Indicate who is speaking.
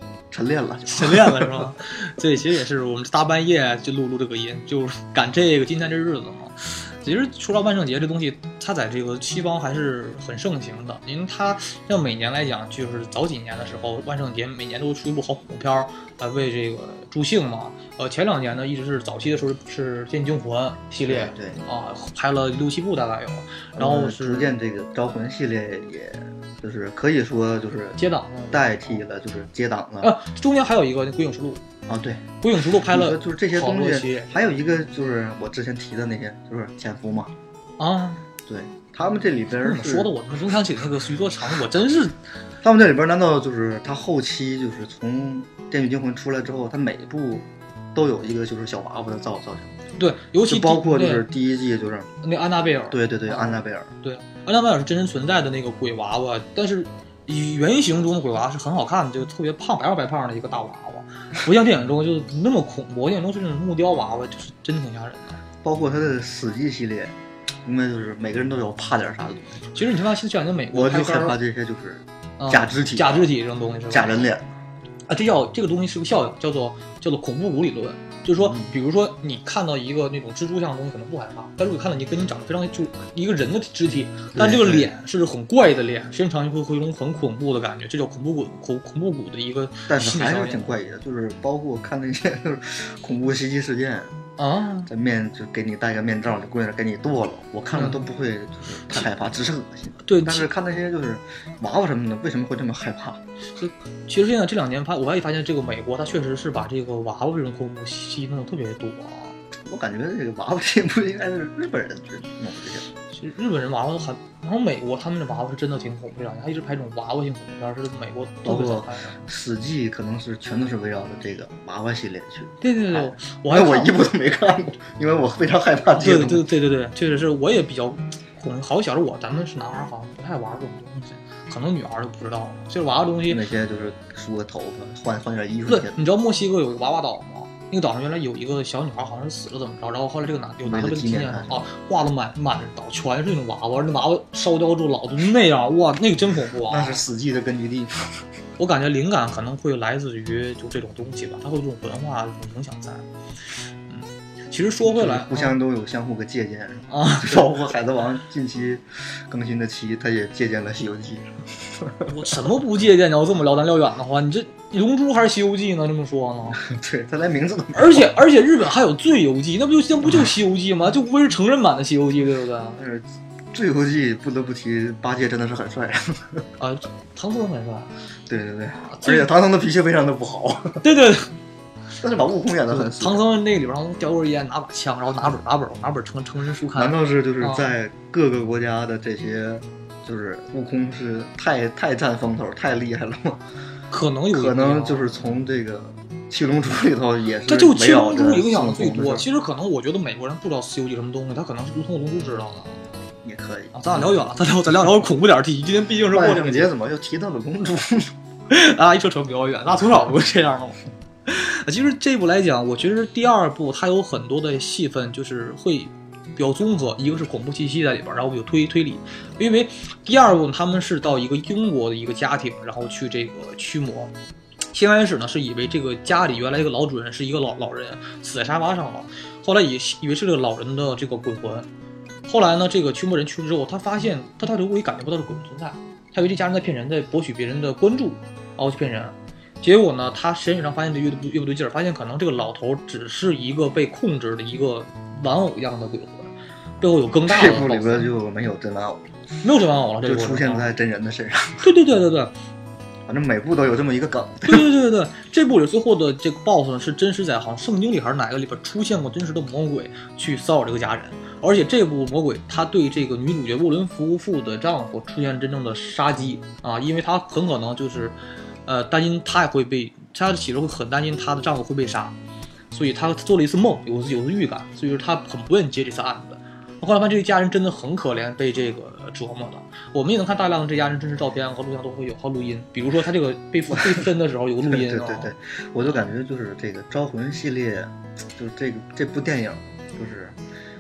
Speaker 1: 晨练了，就
Speaker 2: 晨练了是吧？对，其实也是我们大半夜就录录这个音，就是赶这个今天这日子嘛。其实说到万圣节这东西，它在这个西方还是很盛行的，因为它像每年来讲，就是早几年的时候，万圣节每年都出一部好恐怖片儿来为这个助兴嘛。呃，前两年呢，一直是早期的时候是《电锯惊魂》系列
Speaker 1: 对，
Speaker 2: 啊，拍了六七部大概有，然后
Speaker 1: 呃
Speaker 2: 是
Speaker 1: 逐渐这个招魂系列，也就是可以说就是
Speaker 2: 接档了
Speaker 1: 代替了就是接档了
Speaker 2: 啊，中间还有一个《鬼影实录》，
Speaker 1: 啊，对，
Speaker 2: 《鬼影实录》呃拍
Speaker 1: 你
Speaker 2: 了
Speaker 1: 说就是这些
Speaker 2: 好
Speaker 1: 东
Speaker 2: 多
Speaker 1: 西
Speaker 2: 期，
Speaker 1: 还有一个就是我之前提的那些，就是潜伏嘛，
Speaker 2: 啊。
Speaker 1: 对他们这里边
Speaker 2: 你
Speaker 1: 儿
Speaker 2: 们
Speaker 1: 是
Speaker 2: 说的我他妈真想起那个徐作长，我真是
Speaker 1: 他们这里边儿难道就是他后期就是从《电锯惊魂》出来之后，他每一部都有一个就是小娃娃的造造型，
Speaker 2: 对，尤其
Speaker 1: 就包括就是第一季就是
Speaker 2: 那那安娜贝尔，
Speaker 1: 对对对
Speaker 2: 哦
Speaker 1: 安娜贝尔，
Speaker 2: 对，安娜贝尔是真实存在的那个鬼娃娃，但是以原型中的鬼娃娃是很好看的，就特别胖，白胖白胖的一个大娃娃，不像电影中就那么恐怖，电影中是那种木雕娃娃，就是真挺吓人的。
Speaker 1: 包括他的死寂系列，应该就是每个人都有怕点儿啥的东西，
Speaker 2: 其实你看，现在像美国
Speaker 1: 我
Speaker 2: 拍
Speaker 1: 就
Speaker 2: 片
Speaker 1: 害怕
Speaker 2: 儿，
Speaker 1: 这些就是
Speaker 2: 嗯
Speaker 1: 假肢体、
Speaker 2: 假肢体这种东西是吧？
Speaker 1: 假人脸，
Speaker 2: 啊，这叫这个东西是个效应，叫做叫做恐怖谷理论。就是说
Speaker 1: 嗯，
Speaker 2: 比如说你看到一个那种蜘蛛像的东西，可能不害怕；但如果看到你跟你长得非常就是一个人的肢体，但这个
Speaker 1: 对
Speaker 2: 脸是很怪的脸，时间长就会会有一种很恐怖的感觉，这叫恐怖谷恐恐怖谷的一个
Speaker 1: 但是
Speaker 2: 心理
Speaker 1: 还
Speaker 2: 效
Speaker 1: 是挺
Speaker 2: 应。
Speaker 1: 怪异的，就是包括看那些就是恐怖袭击事件，
Speaker 2: 啊，
Speaker 1: 这面就给你戴个面罩，就跪那儿给你剁了。我看了都不会，就是太害怕，只是恶心。
Speaker 2: 嗯对，
Speaker 1: 但
Speaker 2: 其
Speaker 1: 是看那些就是娃娃什么的，为什么会这么害怕？
Speaker 2: 其实现在这两年发，我还发现这个美国，它确实是把这个娃娃这种恐怖戏弄得特别多啊。
Speaker 1: 我感觉这个娃娃 这不应该是日本人去弄这些？
Speaker 2: 其实日本人娃娃都很，然后美国他们的娃娃是真的挺恐怖，这两年他一直拍这种娃娃性恐怖片儿，是美国特
Speaker 1: 哦
Speaker 2: 别早拍的。
Speaker 1: 《死寂》可能是全都是围绕着这个娃娃系列去。
Speaker 2: 对对对，我还
Speaker 1: 哎，我
Speaker 2: 看
Speaker 1: 一部都没看过，因为我非常害怕这
Speaker 2: 对
Speaker 1: 种。
Speaker 2: 对对对对，确实是，我也比较恐。好小时候我咱们是男孩儿，好像不太玩这种东西，可能女孩儿就不知道了。就是娃娃东西，
Speaker 1: 那些就是梳个头发，换换件衣服
Speaker 2: 对
Speaker 1: 去，，
Speaker 2: 你知道墨西哥有个娃娃岛吗？那个岛上原来有一个小女孩，好像是死了怎么着，然后后来这个男有拿
Speaker 1: 为了
Speaker 2: 这个纪
Speaker 1: 纪念
Speaker 2: 念
Speaker 1: 她
Speaker 2: 啊，画的满满岛全是那种娃娃，那娃娃烧焦之后老的那样，哇，那个真恐怖
Speaker 1: 那
Speaker 2: 啊
Speaker 1: 是！死寂的根据地。
Speaker 2: 我感觉灵感可能会来自于就这种东西吧，它会有这种文化这种影响在。嗯，其实说回来，
Speaker 1: 互相都有相互个借鉴，
Speaker 2: 啊，
Speaker 1: 包括《海贼王》近期更新的棋，他也借鉴了《西游记
Speaker 2: 我什么不借鉴？你要这么聊，咱聊远的话，你这《龙珠》还是《西游记》呢？这么说呢？》
Speaker 1: 对他连名字都没有。
Speaker 2: 而且而且日本还有《醉游记》，那不就那不就《西游记》吗？就无非是成人版的《西游记》，对不对？
Speaker 1: 但是《最游记》不得不提，八戒真的是很帅。
Speaker 2: 啊，唐僧很帅，
Speaker 1: 对对对，而
Speaker 2: 这
Speaker 1: 且唐僧的脾气非常的 不好，
Speaker 2: 对对，对
Speaker 1: 但是把悟空演的很死。
Speaker 2: 唐僧那里边叼根烟，拿把枪，然后拿本拿本拿本成成人书
Speaker 1: 难
Speaker 2: 看，
Speaker 1: 道是就是
Speaker 2: 啊
Speaker 1: 在各个国家的这些，就是悟空是太太占风头，太厉害了吗？
Speaker 2: 可能有一
Speaker 1: 可能
Speaker 2: 定
Speaker 1: 就是从这个《七龙珠》里头也是
Speaker 2: 这就七
Speaker 1: 围绕
Speaker 2: 龙
Speaker 1: 着
Speaker 2: 珠影响的最
Speaker 1: 孙悟
Speaker 2: 多。
Speaker 1: 空的事
Speaker 2: 其实可能我觉得美国人不知道《西游记》什么东西，他可能是通过龙珠知道的。
Speaker 1: 儿也可以
Speaker 2: 啊，咱俩聊远了，咱聊咱俩聊恐怖点儿题。今天毕竟是过
Speaker 1: 万
Speaker 2: 年
Speaker 1: 圣节怎么又提到了龙珠？
Speaker 2: 啊，一说扯比较远，那从小不是这样的吗？啊其实这部来讲，我觉得第二部它有很多的戏份，就是会比较综合，一个是恐怖气息在里边儿，然后有推推理，因为第二部他们是到一个英国的一个家庭，然后去这个驱魔。先开始呢是以为这个家里原来一个老主人是一个老老人死在沙发上了，后来以以为是这个老人的这个鬼魂，后来呢这个驱魔人去世之后，他发现他他刘也感觉不到这鬼魂存在，他以为这家人在骗人，在博取别人的关注，然后去骗人。结果呢，他身上发现这越不越不对劲儿，发现可能这个老头只是一个被控制的一个玩偶一样的鬼魂，背后有更大的
Speaker 1: 这部里
Speaker 2: boss
Speaker 1: 边就没有真玩偶，
Speaker 2: 没有这玩偶了，这
Speaker 1: 就
Speaker 2: 个
Speaker 1: 出
Speaker 2: 我
Speaker 1: 现
Speaker 2: 知道
Speaker 1: 在真人的身上。
Speaker 2: 对对对对对
Speaker 1: 反正每部都有这么一个梗。
Speaker 2: 对对对对对，这部里最后的这个 BOSS 呢是真实在好像圣经里还是哪个里边出现过真实的魔鬼去骚扰这个家人，而且这部魔鬼他对这个女主角沃伦夫妇的丈夫出现真正的杀机啊，因为她很可能就是，呃，担心她也会被，她的媳妇会很担心她的丈夫会被杀，所以她做了一次梦，有有了预感，所以说她很不愿意接这次案子。后来发现这一家人真的很可怜，被这个呃折磨的。我们也能看大量的这家人真实照片和录像都会有，和录音。比如说他这个被附被附身的时候有个录
Speaker 1: 对
Speaker 2: 音
Speaker 1: 对
Speaker 2: 啊，
Speaker 1: 对对，我就感觉就是这个《招魂》系列，就是这个这部电影，就是